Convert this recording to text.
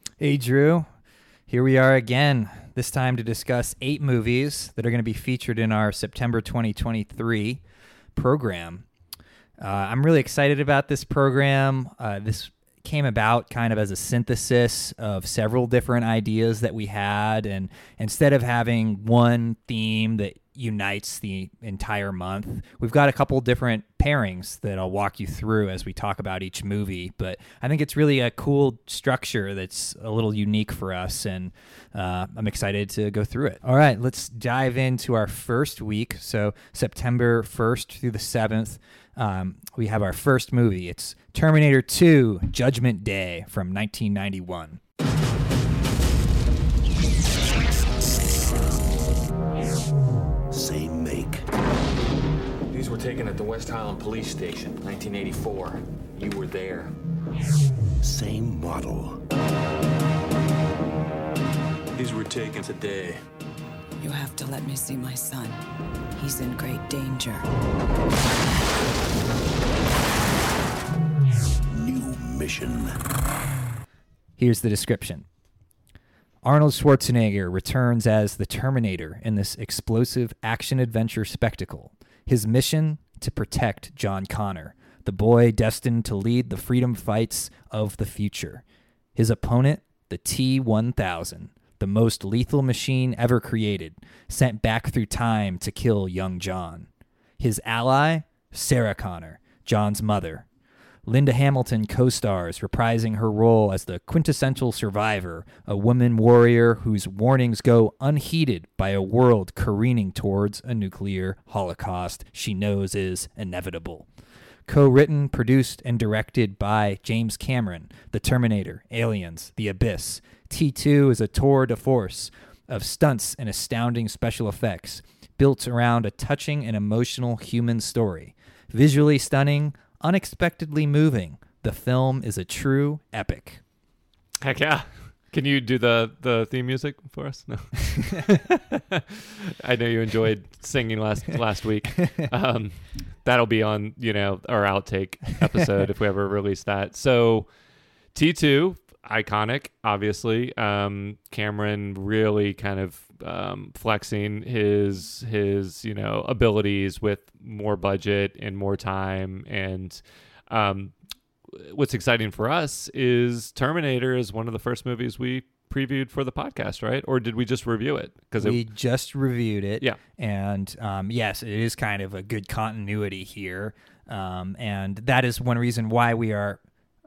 Hey, Drew. Here we are again, this time to discuss eight movies that are going to be featured in our September 2023 program. Uh, I'm really excited about this program. Uh, this came about kind of as a synthesis of several different ideas that we had. And instead of having one theme that unites the entire month we've got a couple different pairings that I'll walk you through as we talk about each movie. But I think it's really a cool structure that's a little unique for us and uh, I'm excited to go through it. All right let's dive into our first week. So September 1st through the 7th um, we have our first movie. It's Terminator 2 Judgment Day from 1991. Same make. These were taken at the West Highland Police Station, 1984. You were there. Same model. These were taken today. You have to let me see my son. He's in great danger. New mission. Here's the description Arnold Schwarzenegger returns as the Terminator in this explosive action adventure spectacle. His mission to protect John Connor, the boy destined to lead the freedom fights of the future. His opponent, the T 1000, the most lethal machine ever created, sent back through time to kill young John. His ally, Sarah Connor, John's mother. Linda Hamilton co stars, reprising her role as the quintessential survivor, a woman warrior whose warnings go unheeded by a world careening towards a nuclear holocaust she knows is inevitable co written, produced, and directed by James Cameron, The Terminator, Aliens, The Abyss. T2 is a tour de force of stunts and astounding special effects, built around a touching and emotional human story. Visually stunning, unexpectedly moving, the film is a true epic. Heck yeah. Can you do the, the theme music for us? No. I know you enjoyed singing last last week. Um, that'll be on you know our outtake episode if we ever release that. So T two iconic, obviously. Um, Cameron really kind of um, flexing his his you know abilities with more budget and more time and um, what's exciting for us is Terminator is one of the first movies we previewed for the podcast, right? Or did we just review it? Because we it, just reviewed it. Yeah, and um, yes, it is kind of a good continuity here, um, and that is one reason why we are